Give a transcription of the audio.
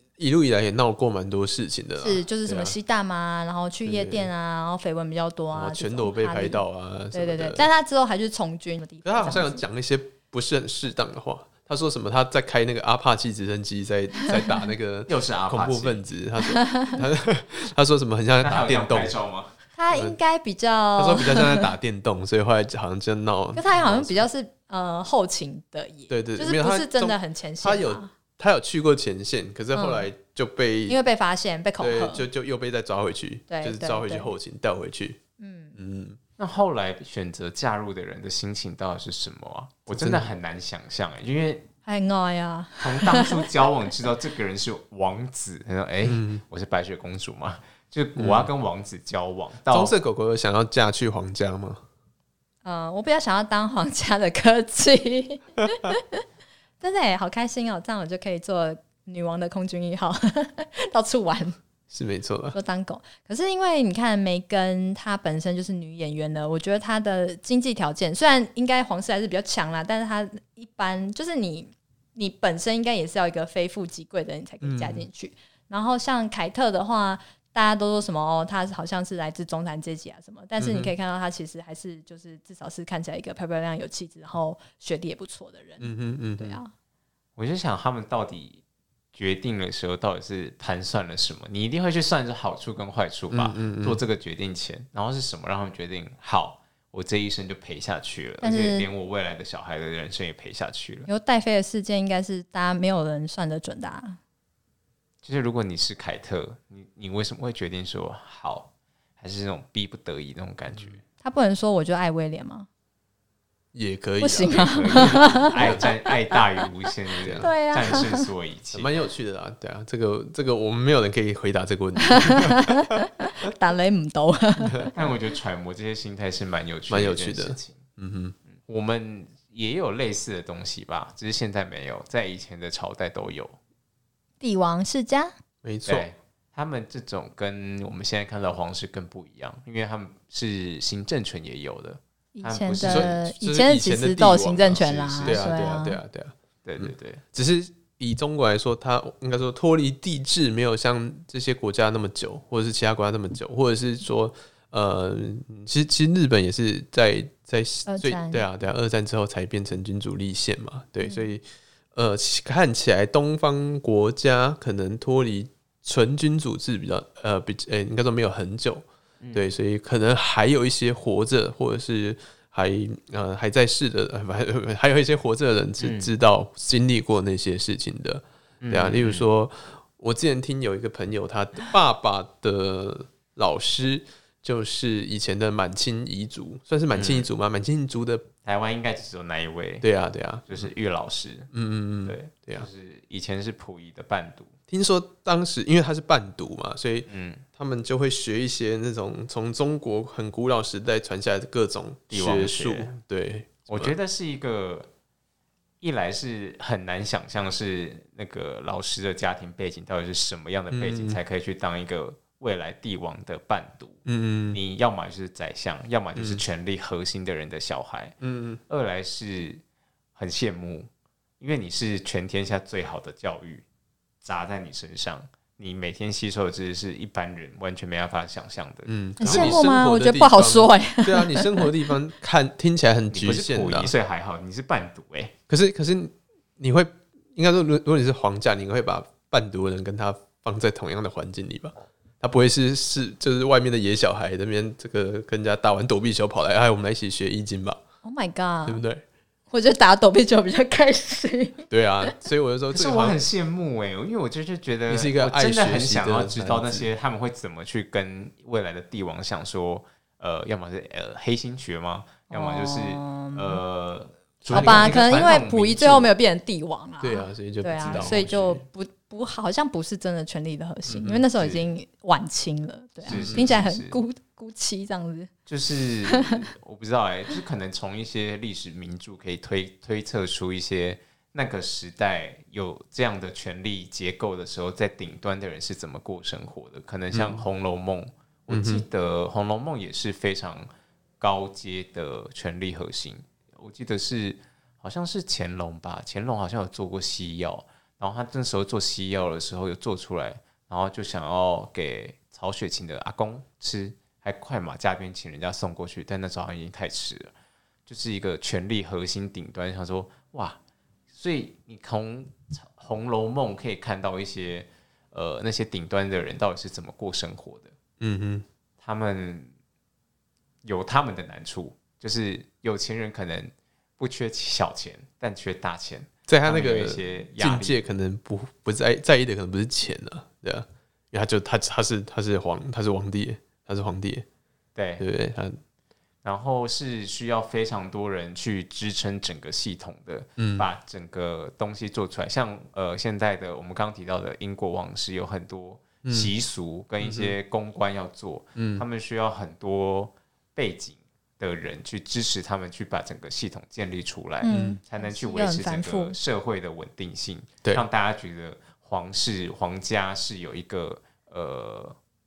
一路以来也闹过蛮多事情的啦，是，就是什么对啊吸大麻、啊，然后去夜店啊，然后绯闻比较多然啊后，这哦全种裸被哈利拍到啊，什对么对的对，但他之后还去从军的地可方。是他好像这有样子讲一些不是很适当的话。他说什么？他在开那个阿帕奇直升机，在在打那个又是阿恐帕怖奇分子，他说 他他说什么很像在那他打有电动拍，照吗？他应该比他说较，比较像在 打电动，所以后来好像就闹可。他好像比较哦是呃后勤的也，对对，就没是有不他是真的中，很前线他啊。有他有去过前线，可是后来就被因为被发现被恐吓对，就就又被再抓回去，对就是对抓回去对后勤调回去。嗯，嗯，那后来选择嫁入的人的心情到底是什么啊？我真的很难想象哎，因为很爱啊，从当初交往知道这个人是王子， 他说：“哎、我是白雪公主嘛，就我要跟王子交往。到棕色狗狗有想要嫁去皇家吗？呃，我比较想要当皇家的科技， 真的耶好开心哦，这样我就可以做女王的空军一号， 到处玩。是没错 啦，说当狗，可是因为你看梅根她本身就是女演员了，我觉得她的经济条件虽然应该皇室还是比较强啦，但是她一般就是你你本身应该也是要一个非富即贵的人你才可以加进去。然后像凯特的话，大家都说什么哦，她好像是来自中产阶级啊什么，但是你可以看到她其实还是就是至少是看起来一个漂漂亮亮、有气质，然后学历也不错的人。嗯哼嗯对哼，啊，我就想他们到底决定的时候到底是盘算了什么？你一定会去算是好处跟坏处吧？做这个决定前，然后是什么让他们决定好？我这一生就陪下去了，而但是且连我未来的小孩的人生也陪下去了。因为戴妃的事件应该是大家没有人算得准的、啊。就是如果你是凯特，你你为什么会决定说好？还是那种逼不得已那种感觉？她不能说我就爱威廉吗？也可以不啊，行啊，可以 爱战爱大于无限，对不对啊 战胜所有一切。蛮有趣的啦。对啊，这个这个我们没有人可以回答这个 问题，打雷唔到。但我觉得揣摩这些心态是蛮有趣，蛮有趣的的一件事情。嗯哼。我们也有类似的东西吧，只是现在没有，在以前的朝代都有。帝王世家，没错，对，他们这种跟我们现在看到的皇室更不一样，因为他们是行政权也有的。以啊前不是的说就是前的以其前的实帝都有王行啊政权是啦是，对啊，啊，对啊，对，啊，对啊。对对对，只是以中国来说，它应该说脱离帝制没有像这些国家那么久，或者是其他国家那么久，或者是说，呃，其实其实日本也是在在二最战对啊对啊，二战之后才变成君主立宪嘛，对，所以呃，其看起来东方国家可能脱离纯君主制比较呃比呃、应该说没有很久，对，所以可能还有一些活着或者是。还呃还在世的，呃 还还有一些活着的人是嗯知道经历过那些事情的，对啊，嗯例如说，我之前听有一个朋友，他爸爸的老师就是以前的满清彝族，算是满清彝嗯族吗？满、清彝族的，台湾应该只有那一位，对啊，对啊，就是玉老师。嗯嗯嗯，对对啊就是以前是溥仪的伴读。听说当时因为他是伴读嘛，所以嗯，他们就会学一些那种从中国很古老时代传下来的各种帝王学学术，对，我觉得是一个，一来是很难想象是那个老师的家庭背景到底是什么样的背景，嗯才可以去当一个未来帝王的伴读。嗯嗯你要么就是宰相，要么就是权力核心的人的小孩。嗯，二来是很羡慕，因为你是全天下最好的教育砸在你身上。你每天吸收的知识是一般人完全没办法想象的。嗯，很然后啊羡你慕生吗？活我的觉得地不好方说哎， 对啊，你生活的地方看听起来很你局不是限溥的啊仪，，所以还好，你是伴读哎、可是可是你会应该说，如如果你是皇家，你会把伴读的人跟他放在同样的环境里吧？他不会是是就是外面的野小孩那边这个跟人家打完躲避球跑来，哎，我们来一起学易经吧， Oh my 啊对不 god！对？我觉得打躲避球比较 开心。对啊，所以我就说 可这是个我好很像羡慕哎、因为我就是觉得你是一个我爱真的很学习想的要知道孩那子些他们会怎么去跟未来的帝王想说，呃，要么是呃黑心学吗？要么就是、嗯呃，好那吧，个可能因为溥仪最后没有有变成帝王啊。对啊，所以就不对知道啊，后续，所以就不不好像不是真的权力的核心，嗯因为那时候已是经晚清了，对啊是是，听起来是很孤孤凄这样子。就是我不知道哎、就是可能从一些历史名著可以推推测出一些那个时代有这样的权力结构的时候，在顶端的人是怎么过生活的。可能像《红楼梦》我记得《红楼梦》也是非常高阶的权力核心，我记得是好像是乾隆吧，乾隆好像有做过西药，然后他那时候做西药的时候有做出来，然后就想要给曹雪芹的阿公吃，还快马加鞭请人家送过去，但那时候好像已经太迟了，就是一个权力核心顶端，想说哇，所以你从《红楼梦》可以看到一些呃那些顶端的人到底是怎么过生活的，嗯哼，他们有他们的难处，就是有钱人可能不缺小钱，但缺大钱，在他那们有个一些压境力。界可能不不在在意的可能不是钱啊，对啊，因为他就他他是他是皇他是皇帝，他是皇帝，对，对不对？他然后是需要非常多人去支撑整个系统的，把整个东西做出来。像呃，现在的我们刚刚提到的英国王室有很多习俗跟一些公关要做，他们需要很多背景的人去支持他们去把整个系统建立出哎来，嗯才能去维持要整很个繁复社会的稳定性，对让大家觉得皇室皇家是有一个呃